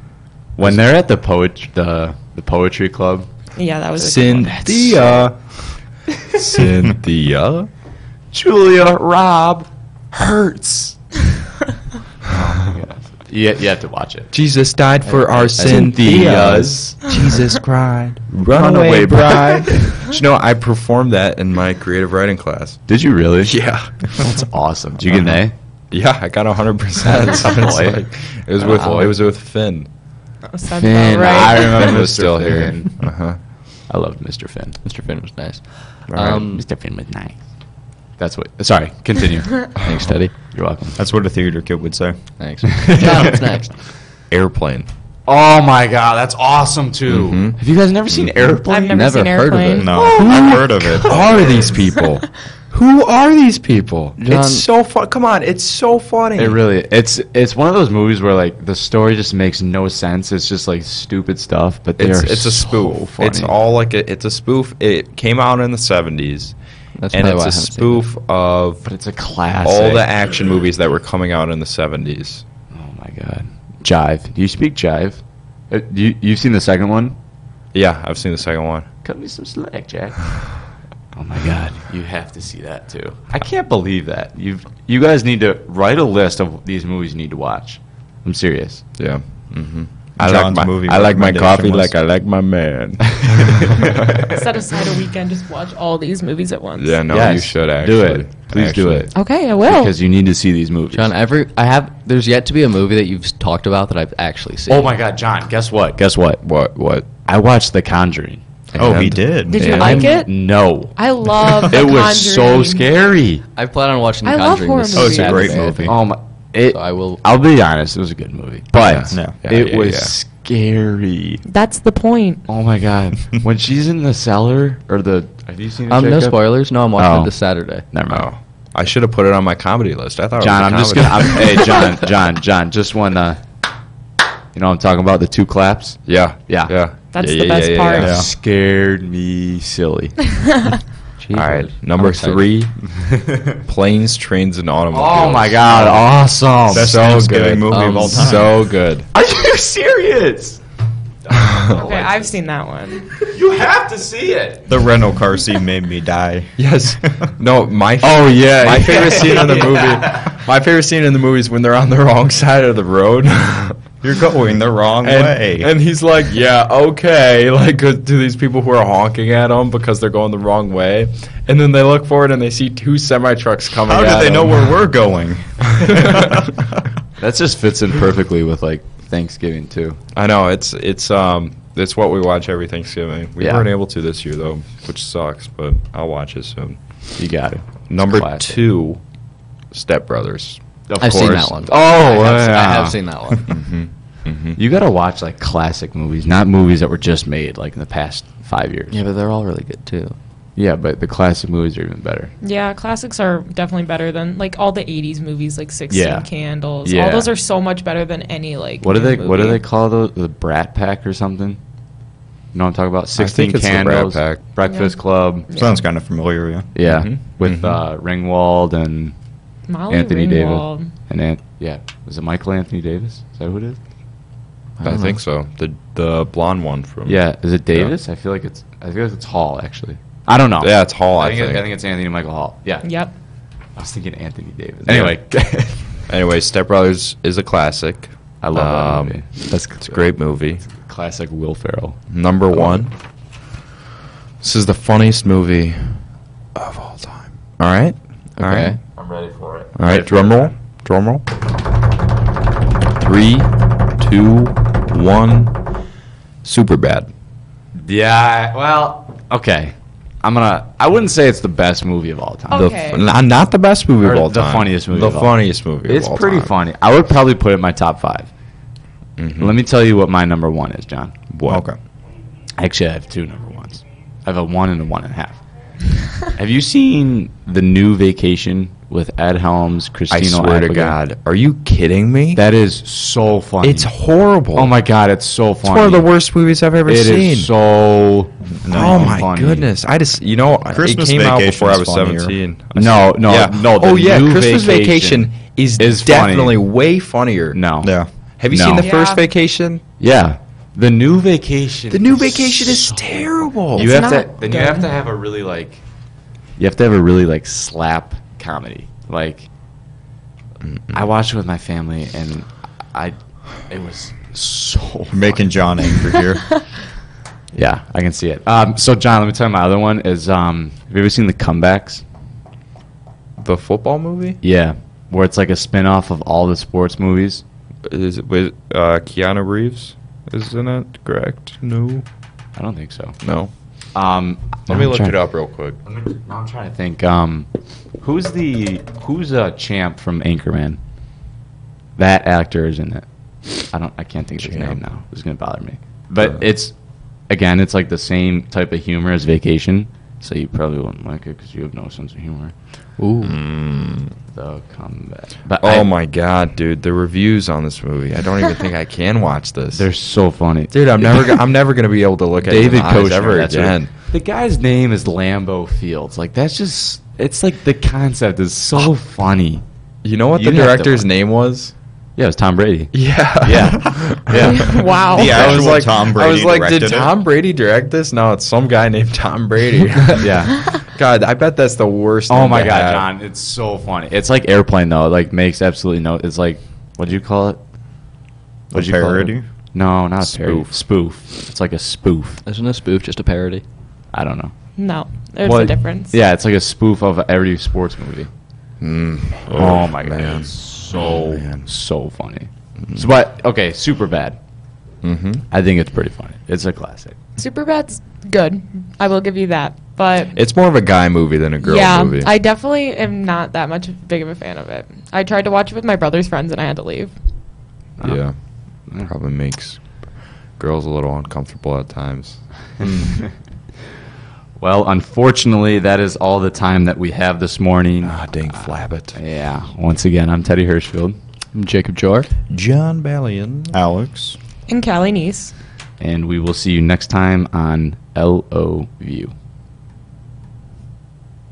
when they're at the poet the the poetry club, yeah, that was a good one. Cynthia. Cynthia. Julia Rob hurts. you, you have to watch it. Jesus died for our Cynthias. Cynthias. Jesus cried. Runaway bride. you know, I performed that in my creative writing class. Did you really? Yeah. That's awesome. Uh-huh. Did you get an A? Yeah, I got 100%. So it's Boy. like- it was with Wow. it was with Finn. That sounds Finn, about right. I remember Finn was Mr. still here. Finn. Uh-huh. I loved Mr. Finn. Mr. Finn was nice. Alright. Um, Finn was nice. That's what. Sorry, continue. thanks, Teddy. You're welcome. That's what a theater kid would say. Thanks. John, what's next? Airplane. Oh my god, that's awesome too. Mm-hmm. Mhm. Have you guys never seen Airplane? I've Never never, seen heard of it. Airplane. No, Oh my I've heard of it. Who are these people? Who are these people? John- it's so fun. Come on, it's so funny. It really it's it's one of those movies where like the story just makes no sense. It's just like stupid stuff, but they're It's, it's a spoof. it's all like a, it's a spoof. It came out in the 70s. That's and probably why it's I haven't a seen it. spoof of but it's a classic. all the action movies that were coming out in the 70s. Oh my god, Jive. Do you speak Jive? Uh, you you've seen the second one? Yeah, I've seen the second one. Cut me some slack, Jack. Oh my god, you have to see that too. I can't believe that. You've you guys need to write a list of these movies you need to watch. I'm serious. Yeah. hmm John's movie recommendation list. like my man. Set aside a weekend, just watch all these movies at once. Yeah, no, you Yes, should actually. do it. Please do Actually. it Okay, I will. because you need to see these movies. John, every I have. There's yet to be a movie that you've talked about that I've actually seen. oh my god, John, guess what? Guess what? What? What? I watched The Conjuring. Oh, And- he did. Did you Yeah. like it? No. I love. The It was so Conjuring. scary. I plan on watching. The I love Conjuring horror this movies. Oh, it's a Saturday, great I movie. think. Oh my it, So I will. I'll be honest, it was a good movie. But Yeah. Yeah, it yeah, was yeah. scary. That's the point. Oh my god. when she's in the cellar or the have you Oh, seen it? Um, no Jacob? spoilers. No, I'm watching Oh. it this Saturday. Never mind. Oh, I should have put it on my comedy list. I thought. John, it I'm was just a gonna. comedy. I'm, hey, John, John, John, just one. Uh, you know, what I'm talking about the two claps. Yeah. Yeah. Yeah. That's Yeah, the yeah, best yeah, yeah, part. yeah. Scared me silly. Jesus. All right, I'm number excited. three, planes, trains, and automobiles. oh my god, awesome! Best so good. Thanksgiving movie Um, of all time. So good. Are you serious? Oh, Okay, I've seen that one. You have to see it. the rental car scene made me die. Yes. No, my Oh yeah, my favorite scene in the Yeah. movie. My favorite scene in the movie is when they're on the wrong side of the road. You're going the wrong way. and, and he's like, yeah, okay, like uh, to these people who are honking at him because they're going the wrong way, and then they look forward and they see two semi trucks coming. How do at they know them. where we're going? That just fits in perfectly with like Thanksgiving too. I know it's it's um it's what we watch every Thanksgiving. We Yeah. weren't able to this year though, which sucks, but I'll watch it soon. You got it. Number classic. two, Step Brothers. Of I've seen that one. Oh, I have, yeah. I have seen that one. Mm-hmm. You got to watch like classic movies, not movies that were just made like in the past five years. yeah, but they're all really good too. Yeah, but the classic movies are even better. Yeah, classics are definitely better than like all the '80s movies, like Sixteen Yeah. Candles. Yeah. All those are so much better than any like. What do new they What do movie. they call those? The Brat Pack or something? You know what I'm talking about? Sixteen it's the Brat Candles, Pack. Breakfast Yeah. Club. Sounds kind of familiar, yeah. Yeah, Mhm. with Mhm. Uh, Ringwald and Molly Anthony Ringwald. Davis and Ant- yeah, was it Michael Anthony Davis? Is that who it is? I, don't know. think so. The the blonde one from Yeah, is it Davis? I feel like it's I feel like it's Hall actually. I don't know. yeah, it's Hall. I I, think, think. it- I think it's Anthony Michael Hall. Yeah, Yep. I was thinking Anthony Davis. Yeah. Anyway, Anyway, Step Brothers is a classic. I love Um, that movie. That's It's a great movie. Classic Will Ferrell. Number one. This is the funniest movie of all time. All right. All right. Okay. I'm ready for it. All right. Drum roll. Drum roll. Three, two, one. Super bad. Yeah. Uh, Well, okay. I'm gonna. I wouldn't say it's the best movie of all time. Okay. not, not the best movie Or of all the time. funniest movie The of all funniest movie. It's of all pretty time. funny. I would probably put it in my top 5 Mhm. Let me tell you what my number one is, John. What? Okay. Actually, I have two number ones. I have a one and a one and a half. have you seen the new Vacation with Ed Helms, I Christina? swear to Applegate? God, are you kidding me? that is so funny. it's horrible. oh my God, it's so it's funny. one of the worst movies I've ever It is seen. so. Oh No, my funny. goodness! I just you know Christmas it came out Vacation before I is was funnier. seventeen. No, no, yeah. no. The oh yeah, new Christmas Vacation, Vacation is, is funny. definitely way funnier. No. Yeah. Have you No. seen the Yeah. first Vacation? Yeah. The new Vacation. The new is Vacation is so terrible. you It's have to not then you have good. to have a really like you have to have a really like slap comedy like i watched it with my family and i it was so Making John angry here. yeah i can see it um, so john let me tell you my other one is um, have you ever seen the comebacks the football movie yeah where it's like a spin-off of all the sports movies is it with uh, Keanu Reeves? Isn't that correct? No, i don't think so no. um, Let now me I'm look trying- it up real quick. let me- now i'm trying to think um, who's the who's a champ from anchorman that actor is in it. I don't. I can't think of his name Champ. now. It's gonna bother me. Uh, But it's again, it's like the same type of humor as Vacation. So you probably wouldn't like it because you have no sense of humor. Mm. Ooh. The comeback. But Oh I- my god, dude! The reviews on this movie. I don't even think I can watch this. they're so funny, dude, I'm never, go- I'm never gonna be able to look at David David Kochner Coach ever that's what- again. The guy's name is Lambo Fields. Like that's just. It's like the concept is so Oh. funny. You know what You'd the have to director's watch- name was? Yeah, it was Tom Brady. Yeah. Yeah. yeah. Wow. The I was actual like, Tom I was Brady like, did directed it? Tom Brady direct this? No, it's some guy named Tom Brady. Yeah. God, I bet that's the worst. Oh thing my to god, have. John, it's so funny. It's like airplane though. It like makes absolutely no. It's like what do you call it? A you call it? parody? No, not a parody. Spoof. Spoof. It's like a spoof. Isn't a spoof just a parody? I don't know. No, there's Well, a difference. Yeah, it's like a spoof of every sports movie. Mm. Oh, my god, man. it's so Oh, man. so funny. So, but okay, super bad. Mm-hmm. I think it's pretty funny. It's a classic. Superbad's good. I will give you that. But It's more of a guy movie than a girl yeah, movie. I definitely am not that much big of a fan of it. I tried to watch it with my brother's friends and I had to leave. yeah, probably makes girls a little uncomfortable at times. Well, unfortunately, that is all the time that we have this morning. Ah, dang flabbit. Yeah. Once again, I'm Teddy Hirschfield. I'm Jacob Jork. John Ballion. Alex. And Callie Niece. and we will see you next time on LOView.